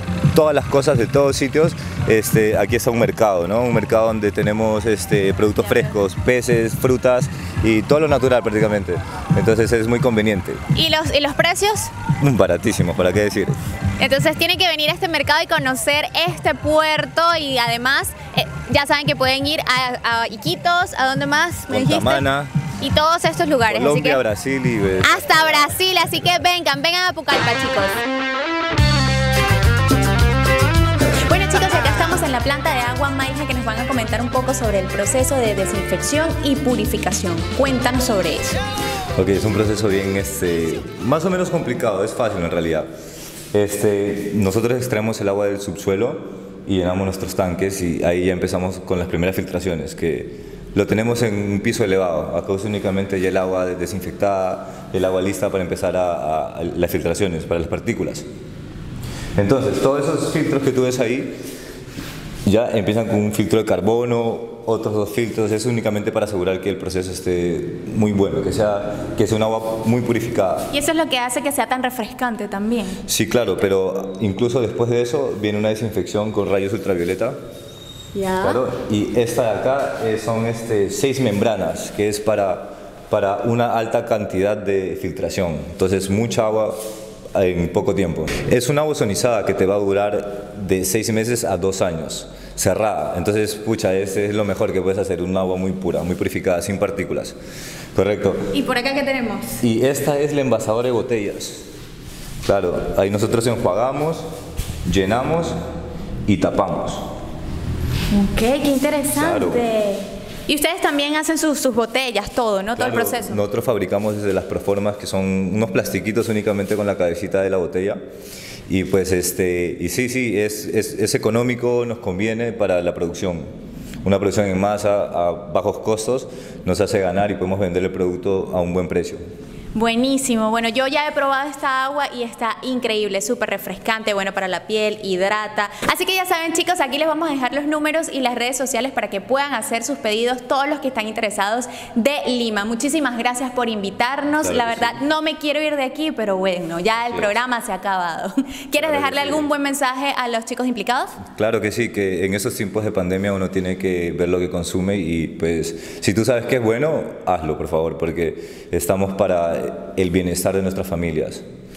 todas las cosas de todos sitios, este, aquí está un mercado, ¿no? Un mercado donde tenemos este, productos frescos, peces, frutas y todo lo natural prácticamente. Entonces es muy conveniente. ¿Y los, y los precios? Baratísimos, ¿para qué decir? Entonces tienen que venir a este mercado y conocer este puerto y además eh, ya saben que pueden ir a, a Iquitos, ¿a dónde más? ¿Me dijiste? Contamana, Y todos estos lugares. Colombia, así que, Brasil y... pues, hasta Brasil, así que vengan, vengan a Pucallpa chicos. En la planta de agua Maija que nos van a comentar un poco sobre el proceso de desinfección y purificación. Cuéntanos sobre eso. Ok, es un proceso bien, este, más o menos complicado, es fácil en realidad. Este, nosotros extraemos el agua del subsuelo y llenamos nuestros tanques y ahí ya empezamos con las primeras filtraciones, que lo tenemos en un piso elevado. Acá es únicamente ya el agua desinfectada, el agua lista para empezar a, a- a las filtraciones, para las partículas. Entonces, todos esos filtros que tú ves ahí Ya empiezan con un filtro de carbono, otros dos filtros, es únicamente para asegurar que el proceso esté muy bueno, que sea, que sea un agua muy purificada. Y eso es lo que hace que sea tan refrescante también. Sí, claro, pero incluso después de eso viene una desinfección con rayos ultravioleta. Ya. Claro, y esta de acá eh, son este, seis membranas, que es para, para una alta cantidad de filtración. Entonces, mucha agua en poco tiempo. Es una agua ozonizada que te va a durar de seis meses a dos años, cerrada. Entonces, pucha, ese es lo mejor que puedes hacer, un agua muy pura, muy purificada, sin partículas. Correcto. ¿Y por acá qué tenemos? Y esta es la envasadora de botellas. Claro, ahí nosotros enjuagamos, llenamos y tapamos. Ok, qué interesante. Claro. Y ustedes también hacen sus, sus botellas, todo, ¿no? Todo el proceso. Nosotros fabricamos desde las proformas que son unos plastiquitos únicamente con la cabecita de la botella. Y pues este, y sí, sí, es, es, es económico, nos conviene para la producción. Una producción en masa a bajos costos nos hace ganar y podemos vender el producto a un buen precio. Buenísimo. Bueno, yo ya he probado esta agua y está increíble, súper refrescante, bueno para la piel, hidrata. Así que ya saben chicos, aquí les vamos a dejar los números y las redes sociales para que puedan hacer sus pedidos todos los que están interesados de Lima. Muchísimas gracias por invitarnos. Claro la verdad, sí. no me quiero ir de aquí, pero bueno, ya el Sí. programa se ha acabado. ¿Quieres Claro dejarle sí. algún buen mensaje a los chicos implicados? Claro que sí, que en esos tiempos de pandemia uno tiene que ver lo que consume y pues si tú sabes que es bueno, hazlo por favor, porque estamos el bienestar de nuestras familias